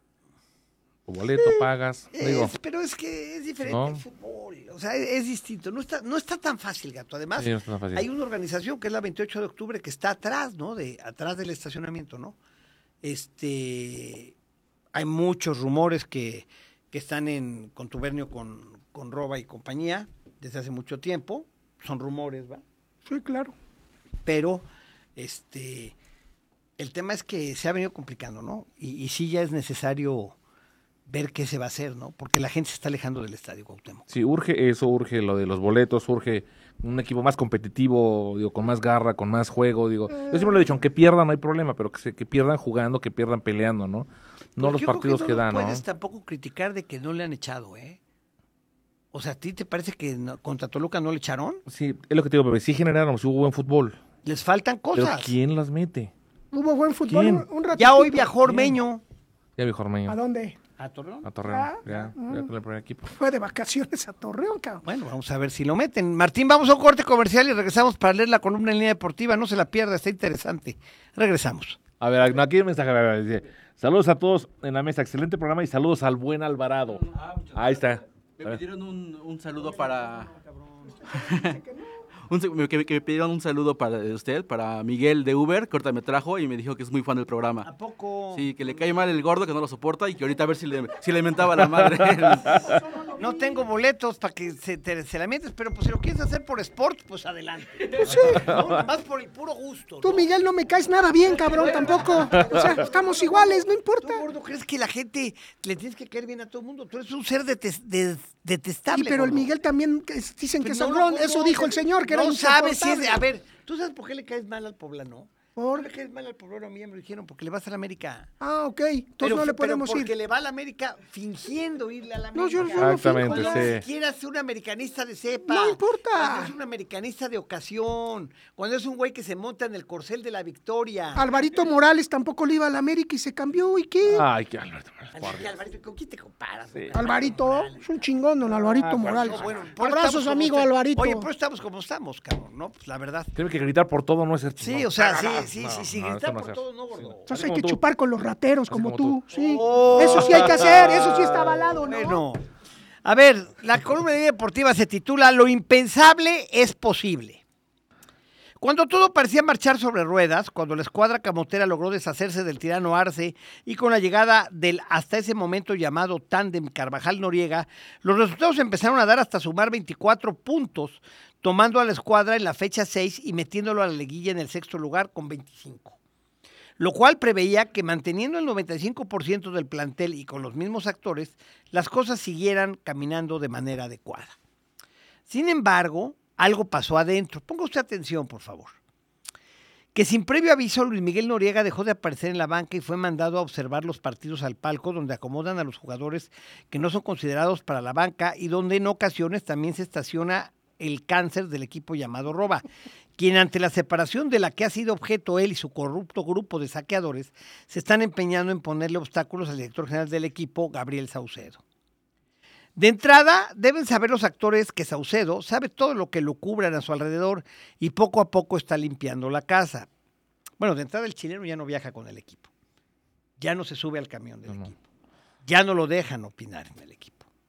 Tu boleto, pagas. digo, Es- pero es que es diferente ¿no? el fútbol, o sea, es, es distinto. No está, no está tan fácil, gato. Además, sí, no está tan fácil. hay una organización que es la 28 de octubre que está atrás, ¿no? De, atrás del estacionamiento, ¿no? Este, hay muchos rumores que, que están en contubernio con, con Roba y compañía desde hace mucho tiempo. Son rumores, ¿va? Sí, claro. pero este el tema es que se ha venido complicando, ¿no? Y, y sí ya es necesario ver qué se va a hacer, ¿no? Porque la gente se está alejando del estadio Cuauhtémoc. Sí, urge eso, urge lo de los boletos, urge un equipo más competitivo, digo, con más garra, con más juego, digo. Yo siempre lo he dicho, aunque pierdan no hay problema, pero que, se, que pierdan jugando, que pierdan peleando, ¿no? No Pero los yo creo partidos que, no dan, No ¿no? puedes tampoco criticar de que no le han echado, ¿eh? O sea, ¿a ti te parece que no- contra Toluca no le echaron? Sí, es lo que te digo, bebé, sí generaron, sí hubo buen fútbol. Les faltan Pero cosas. ¿quién las mete? Hubo buen fútbol ¿Quién? un- un ratito. Ya hoy viajó Ormeño. Ya viejo Armeño, ¿A dónde? ¿A Torreón? a Torreón, Ah, ya, mm. ya con el primer equipo. Fue de vacaciones a Torreón, cabrón. Bueno, vamos a ver si lo meten. Martín, vamos a un corte comercial y regresamos para leer la columna en línea deportiva. No se la pierda, está interesante. Regresamos. A ver, no, aquí hay un mensaje. a ver, a ver, dice, saludos a todos en la mesa, excelente programa y saludos al buen Alvarado. Ahí está. Me pidieron un, un saludo para. un seg- que, me- que me pidieron un saludo para de usted, para Miguel de Uber, que ahorita me trajo y me dijo que es muy fan del ¿A programa. poco? Sí, que le cae mal el gordo, que no lo soporta y que ahorita a ver si le, si le mentaba la madre. No tengo boletos para que se, te- se la mientes, pero pues si lo quieres hacer por sport, pues adelante. No, nada más por el puro gusto. Tú, ¿no? Miguel, no me caes nada bien, cabrón, tampoco. O sea, estamos iguales, no Tú, importa. gordo, crees que la gente le tienes que caer bien a todo el mundo. Tú eres un ser detes- de- Sí, detestable. pero el gordo. Miguel también que es- dicen que es Pero Pues no sangrón. lo Eso conoce. dijo el señor, que no era sabes si es de- insoportable. A ver, ¿tú sabes por qué le caes mal al poblano? ¿Por? ¿Por qué le caes mal al poblano a mí? ya Me lo dijeron, porque le vas a la América. Ah, ok. Entonces Pero- no le pero podemos ir. Porque le va a la América fingiendo irle a la América. No, yo- yo no Exactamente, finjo, Cuando yo- sí. ni siquiera es un americanista de cepa. No importa. Cuando es un americanista de ocasión. Cuando es un güey que se monta en el corcel de la victoria. Ah. Alvarito Morales tampoco le iba al América y se cambió. ¿Y qué? Ay, qué Alberto. Morales, por Enrique Dios. Alvarito, ¿con quién te comparas? güey? Alvarito, es un chingón, don Alvarito Morales. Ah, No, bueno, por eso estamos Abrazos, como amigo está- Alvarito. Oye, pues, pero estamos como estamos, cabrón, ¿no? Pues la verdad. Tiene que gritar por todo, no es cierto. Sí, o sea, sí, sí, sí, sí, gritar por todo, no, gordo. Entonces hay que chupar con los rateros como, como tú. tú. Sí. Oh. Eso sí hay que hacer, eso sí está avalado, ¿no? Bueno, a ver, la columna de deportiva se titula Lo impensable es posible. Cuando todo parecía marchar sobre ruedas, cuando la escuadra camotera logró deshacerse del tirano Arce y con la llegada del hasta ese momento llamado tándem Carvajal-Noriega, los resultados empezaron a dar hasta sumar 24 puntos, tomando a la escuadra en la fecha 6 y metiéndolo a la liguilla en el sexto lugar con 25 lo cual preveía que manteniendo el 95% del plantel y con los mismos actores, las cosas siguieran caminando de manera adecuada. Sin embargo, algo pasó adentro. Ponga usted atención, por favor. Que sin previo aviso, Luis Miguel Noriega dejó de aparecer en la banca y fue mandado a observar los partidos al palco, donde acomodan a los jugadores que no son considerados para la banca y donde en ocasiones también se estaciona el cáncer del equipo llamado Roba, quien ante la separación de la que ha sido objeto él y su corrupto grupo de saqueadores, se están empeñando en ponerle obstáculos al director general del equipo, Gabriel Saucedo. De entrada, deben saber los actores que Saucedo sabe todo lo que lucubran a su alrededor y poco a poco está limpiando la casa. Bueno, de entrada el chileno ya no viaja con el equipo. Ya no se sube al camión del No, no. equipo. Ya no lo dejan opinar en el equipo.